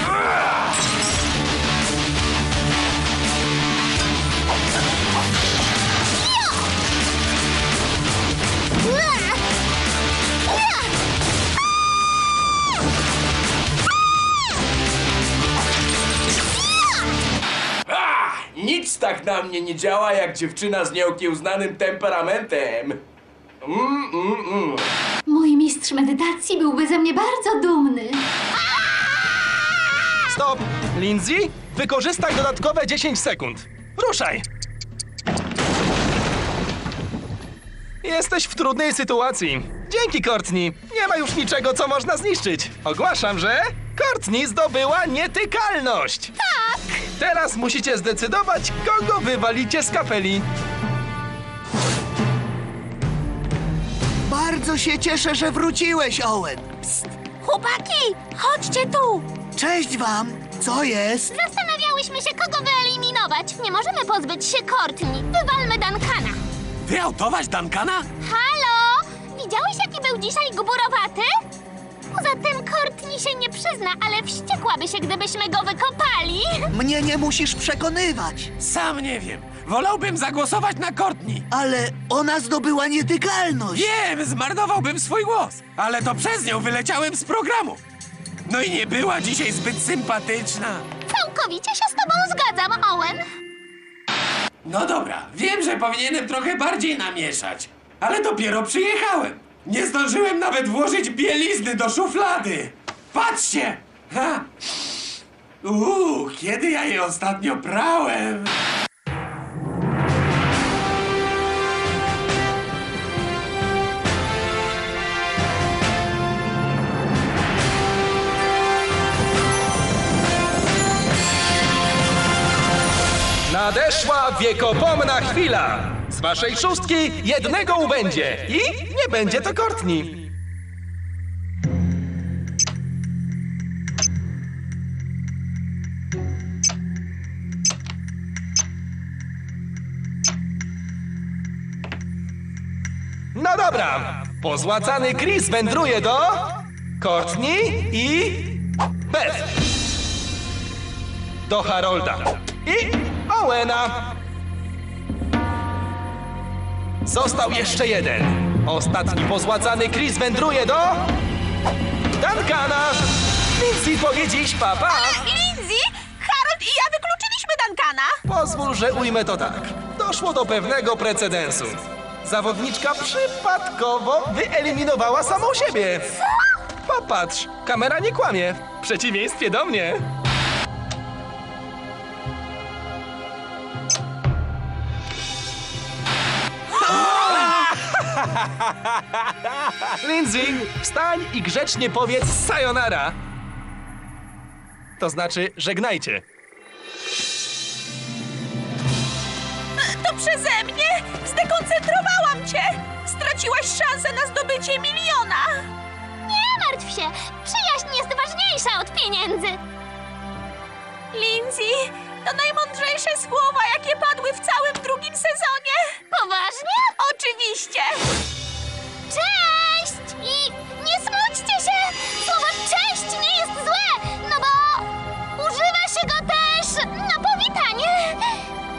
Działa jak dziewczyna z nieokiełznanym temperamentem. Mm, mm, mm. Mój mistrz medytacji byłby ze mnie bardzo dumny. Stop! Lindsay, wykorzystaj dodatkowe 10 sekund. Ruszaj! Jesteś w trudnej sytuacji. Dzięki, Courtney. Nie ma już niczego, co można zniszczyć. Ogłaszam, że Courtney zdobyła nietykalność. Tak! Teraz musicie zdecydować, kogo wywalicie z kapeli. Bardzo się cieszę, że wróciłeś, Owen. Chłopaki, chodźcie tu! Cześć wam. Co jest? Zastanawiałyśmy się, kogo wyeliminować. Nie możemy pozbyć się Courtney. Wywalmy Duncana. Wyautować Duncana? Halo! Widziałeś, jaki był dzisiaj gburowaty? Poza tym Courtney się nie przyzna, ale wściekłaby się, gdybyśmy go wykopali. Mnie nie musisz przekonywać. Sam nie wiem. Wolałbym zagłosować na Courtney. Ale ona zdobyła nietykalność. Wiem, zmarnowałbym swój głos, ale to przez nią wyleciałem z programu. No i nie była dzisiaj zbyt sympatyczna. Całkowicie się z tobą zgadzam, Owen. No dobra, wiem, że powinienem trochę bardziej namieszać, ale dopiero przyjechałem. Nie zdążyłem nawet włożyć bielizny do szuflady. Patrzcie! Ha! Uuu, kiedy ja je ostatnio prałem? Nadeszła wiekopomna chwila! Waszej szóstki jednego ubędzie i nie będzie to Courtney. No dobra, pozłacany Chris wędruje do Courtney i Beth. Do Harolda i Owena. Został jeszcze jeden. Ostatni pozłacany Chris wędruje do Duncana! Lindsay powie dziś papa! Lindsay, Harold i ja wykluczyliśmy Duncana. Pozwól, że ujmę to tak. Doszło do pewnego precedensu. Zawodniczka przypadkowo wyeliminowała samą siebie. Popatrz, kamera nie kłamie. W przeciwieństwie do mnie. Lindsay, wstań i grzecznie powiedz sayonara. To znaczy, żegnajcie. To przeze mnie. Zdekoncentrowałam cię. Straciłaś szansę na zdobycie miliona. Nie martw się! Przyjaźń jest ważniejsza od pieniędzy! Lindsay, to najmądrzejsze słowa, jakie padły w całym drugim sezonie. Poważnie? Oczywiście. Cześć! I nie smućcie się! Słowo cześć nie jest złe, no bo używa się go też na powitanie.